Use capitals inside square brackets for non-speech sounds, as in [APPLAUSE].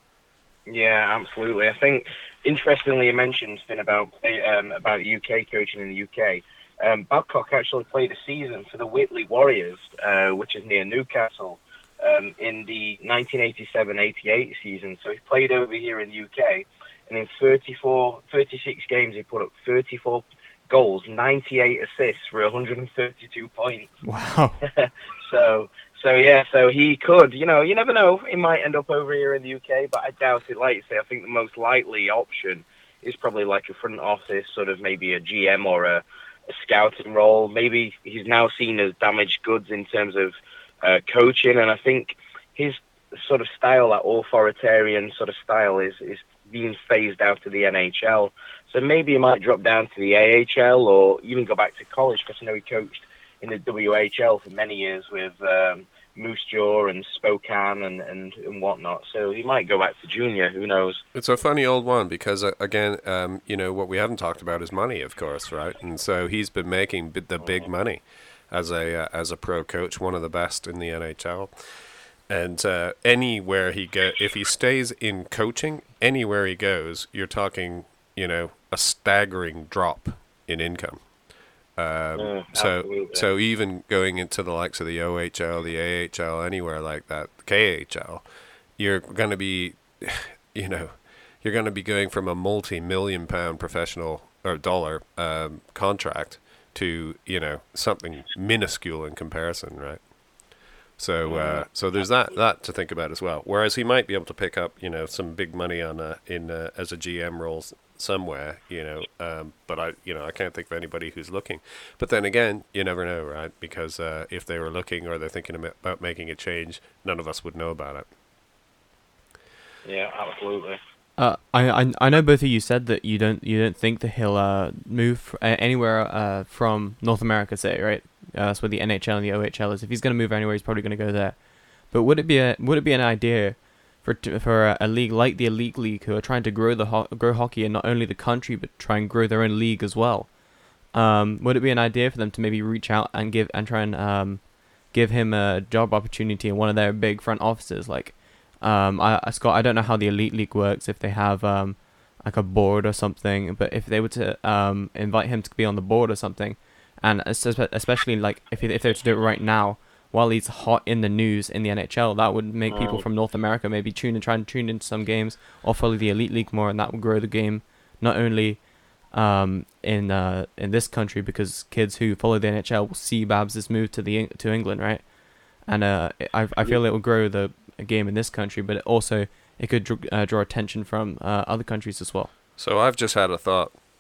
Yeah, absolutely. I think interestingly, you mentioned Finn about um, about UK coaching in the UK. Um, Babcock actually played a season for the Whitley Warriors, uh, which is near Newcastle, um, in the 1987-88 season. So he played over here in the UK, and in 34, 36 games, he put up 34 goals, 98 assists for 132 points. wow. So, so yeah, so he could. You know, you never know. He might end up over here in the UK, but I doubt it. Like you say, I think the most likely option is probably like a front office, sort of maybe a GM or a, a scouting role. Maybe he's now seen as damaged goods in terms of uh, coaching, and I think his sort of style, that authoritarian sort of style, is is being phased out of the NHL. So maybe he might drop down to the AHL or even go back to college because I know he coached in the WHL for many years with um, Moose Jaw and Spokane and, and, and whatnot. So he might go back to junior. Who knows? It's a funny old one because uh, again, um, you know what we haven't talked about is money, of course, right? And so he's been making Mm-hmm. b- the big money as a uh, as a pro coach, one of the best in the NHL. And uh, anywhere he go, if he stays in coaching, anywhere he goes, you're talking, you know, a staggering drop in income. Um, Mm, so, absolutely. so even going into the likes of the OHL, the AHL, anywhere like that, KHL, you're going to be, [SIGHS] you know, you're going to be going from a multi-million pound professional or dollar um, contract to you know something minuscule in comparison, right? So, uh, so there's that that to think about as well. Whereas he might be able to pick up, you know, some big money on a, in uh as a GM role s- somewhere, you know. Um, but I, you know, I can't think of anybody who's looking. But then again, you never know, right? Because uh, if they were looking or they're thinking ama- about making a change, none of us would know about it. Yeah, absolutely. Uh, I, I I know both of you said that you don't you don't think that he'll uh move fr- a- anywhere uh from North America, say right? Uh, that's where the NHL and the OHL is. If he's gonna move anywhere, he's probably gonna go there. But would it be a would it be an idea for t- for a, a league like the Elite League, who are trying to grow the ho- grow hockey in not only the country but try and grow their own league as well? Um, would it be an idea for them to maybe reach out and give and try and um give him a job opportunity in one of their big front offices, like? Um, I, I Scott, I don't know how the elite league works. If they have um, like a board or something, but if they were to um invite him to be on the board or something, and es- espe- especially like if he- if they were to do it right now while he's hot in the news in the NHL, that would make people from North America maybe tune and try and tune into some games or follow the elite league more, and that would grow the game not only um in uh in this country because kids who follow the NHL will see Babs' move to the Eng- to England, right? and uh, I, I feel it will grow the game in this country, but it also it could dr- uh, draw attention from uh, other countries as well. So I've just had a thought.